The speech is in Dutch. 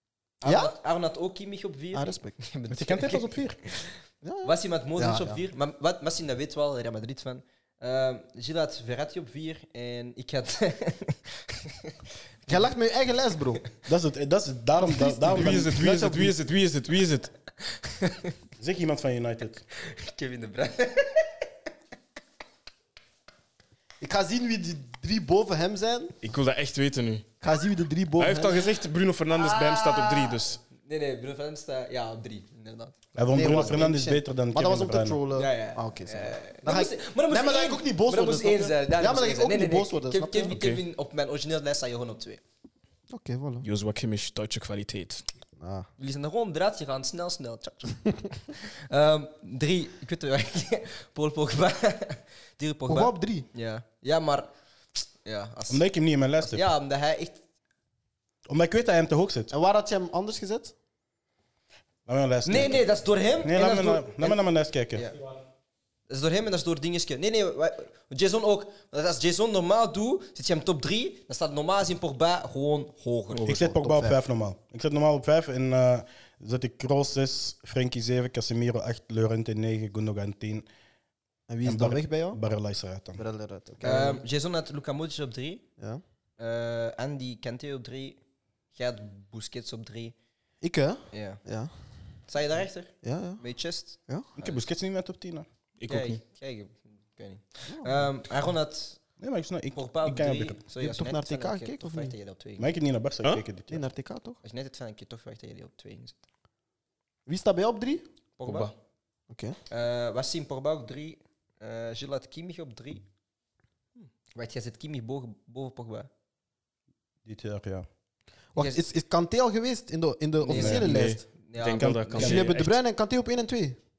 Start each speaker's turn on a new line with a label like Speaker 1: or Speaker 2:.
Speaker 1: Ja?
Speaker 2: Aaron had ook Kimmich op 4.
Speaker 1: Ah, respect.
Speaker 3: Je kent het als op vier.
Speaker 2: Wassim had Modric
Speaker 1: Ja,
Speaker 2: op
Speaker 1: ja.
Speaker 2: 4. Maar wat, Wassim, dat weet wel, Real Madrid van. Ehm Gilles had Verratti op 4. En ik had...
Speaker 1: Jij lacht met je eigen lijst, bro.
Speaker 3: Dat is het, dat is het, daarom, da- daarom
Speaker 4: Wie is het? Wie is het? Wie is het? Wie is het? Wie is het?
Speaker 3: Zeg iemand van United.
Speaker 2: Kevin De Bruyne.
Speaker 1: Ik ga zien wie die drie boven hem zijn. Ik
Speaker 4: Ik wil dat echt weten nu.
Speaker 1: ga zien wie de drie boven
Speaker 4: Hij heeft al
Speaker 1: hem
Speaker 4: gezegd, Bruno Fernandes bij hem staat op drie, dus...
Speaker 2: Nee, nee, Bruno Fernandes staat... Ja, op 3, inderdaad.
Speaker 3: Hij vond
Speaker 1: Nee,
Speaker 3: Bruno
Speaker 1: was
Speaker 3: Fernandes
Speaker 1: één shit.
Speaker 3: beter dan
Speaker 1: Maar dat was
Speaker 3: Kevin
Speaker 1: om te
Speaker 3: De Bruyne.
Speaker 1: trollen.
Speaker 2: Ja, ja.
Speaker 1: Ah, oké. snap ik.
Speaker 2: Eh,
Speaker 1: Dan ga
Speaker 2: moest-
Speaker 1: ik-
Speaker 2: maar dan moest
Speaker 1: Nee, maar dan ga
Speaker 2: één-
Speaker 1: ik ook niet boos
Speaker 2: maar dan
Speaker 1: worden.
Speaker 2: moest
Speaker 1: snap
Speaker 2: één
Speaker 1: je?
Speaker 2: zijn.
Speaker 1: Ja, maar
Speaker 2: moest
Speaker 1: dan ga
Speaker 2: één
Speaker 1: ik ook
Speaker 2: zijn.
Speaker 1: niet boos worden.
Speaker 2: Kev-
Speaker 1: snap je?
Speaker 2: Kevin, Kevin, op mijn origineel lijst staat gewoon op 2.
Speaker 1: Oké, voilà.
Speaker 4: Joshua Kimmich, Duitse kwaliteit.
Speaker 1: Ah.
Speaker 2: Jullie zijn er gewoon draad gegaan, snel, snel. Tja, tja. Ehm, drie, ik weet het wel. Paul Pogba. Dier
Speaker 1: Pogba
Speaker 2: Pogba.
Speaker 1: op drie.
Speaker 2: Ja, ja maar... Ja, als,
Speaker 3: Omdat ik hem niet in mijn lijst heb.
Speaker 2: ja, omdat hij echt...
Speaker 3: Omdat ik weet dat hij hem te hoog zit.
Speaker 1: En waar had je hem anders gezet?
Speaker 3: Laat me naar mijn lijst
Speaker 2: Nee,
Speaker 3: kijken.
Speaker 2: nee, dat is door hem.
Speaker 3: Nee,
Speaker 2: en
Speaker 3: laat
Speaker 2: dat is
Speaker 3: me
Speaker 1: nou-
Speaker 3: naar-
Speaker 2: door-
Speaker 3: laat me nou naar mijn lijst kijken.
Speaker 2: Ja. Dat is door hem en dat is door dingetje. Nee, nee, wa- Jason ook. Want als Jason normaal doet, zit je hem top 3, dan staat normaal gezien Pogba gewoon hoger.
Speaker 3: Ik zet Pogba op 5 normaal. Ik zet normaal op 5 en eh, zet ik Kroos 6, Frenkie 7, Casemiro 8, Llorente 9, Gundogan 10.
Speaker 1: En wie is
Speaker 3: En
Speaker 1: dan
Speaker 3: Bar-
Speaker 1: weg bij jou?
Speaker 3: Barella is eruit dan.
Speaker 1: Brel eruit, oké.
Speaker 2: Ehm, Jason had Luka Modric op 3,
Speaker 1: Ja.
Speaker 2: eh, Andy Kante op 3, jij had Busquets op 3.
Speaker 1: Ik, hè?
Speaker 2: Ja.
Speaker 1: Ja.
Speaker 2: Sta je daarachter?
Speaker 1: Ja, ja.
Speaker 2: Met je chest?
Speaker 3: Ik heb Busquets niet meer top 10. hè.
Speaker 4: Ik
Speaker 2: Kijk,
Speaker 4: ook niet.
Speaker 2: Kijk, ik weet niet. Ehm, Aaron had
Speaker 3: Nee, maar ik snap. Ik,
Speaker 2: Pogba
Speaker 3: ik
Speaker 2: op
Speaker 3: kan
Speaker 2: 3.
Speaker 3: je beter.
Speaker 2: Sorry,
Speaker 1: Je hebt
Speaker 2: als
Speaker 1: toch
Speaker 2: net
Speaker 1: naar
Speaker 2: het fan
Speaker 1: TK
Speaker 2: had, ik
Speaker 1: gekeken,
Speaker 2: toch
Speaker 1: of
Speaker 2: verwacht
Speaker 1: niet?
Speaker 2: dat je dat op twee
Speaker 3: Maar ik heb niet naar Barca
Speaker 4: Huh?
Speaker 3: gekeken dit
Speaker 1: Nee,
Speaker 3: jaar.
Speaker 1: naar TK toch?
Speaker 2: Als je net het fan had, ik toch verwacht dat je die op 2 ging zetten.
Speaker 1: Wie staat bij jou op drie?
Speaker 2: Pogba.
Speaker 4: Pogba.
Speaker 1: Oké.
Speaker 2: Eh, Wassim Pogba op 3. eh Gilles had Kimmich op 3.
Speaker 1: Hm.
Speaker 2: Wacht, jij zet Kimmich boven, boven Pogba.
Speaker 3: Dit jaar, ja.
Speaker 1: Wacht, is, is Kanté al geweest in de, in de officiële
Speaker 4: nee, nee.
Speaker 1: lijst?
Speaker 2: Ja,
Speaker 4: denk
Speaker 2: maar-
Speaker 4: dat dat kan.
Speaker 1: Dus
Speaker 2: Nee,
Speaker 1: jullie hebben De
Speaker 4: echt.
Speaker 1: Bruyne en Kanté op 1 en 2.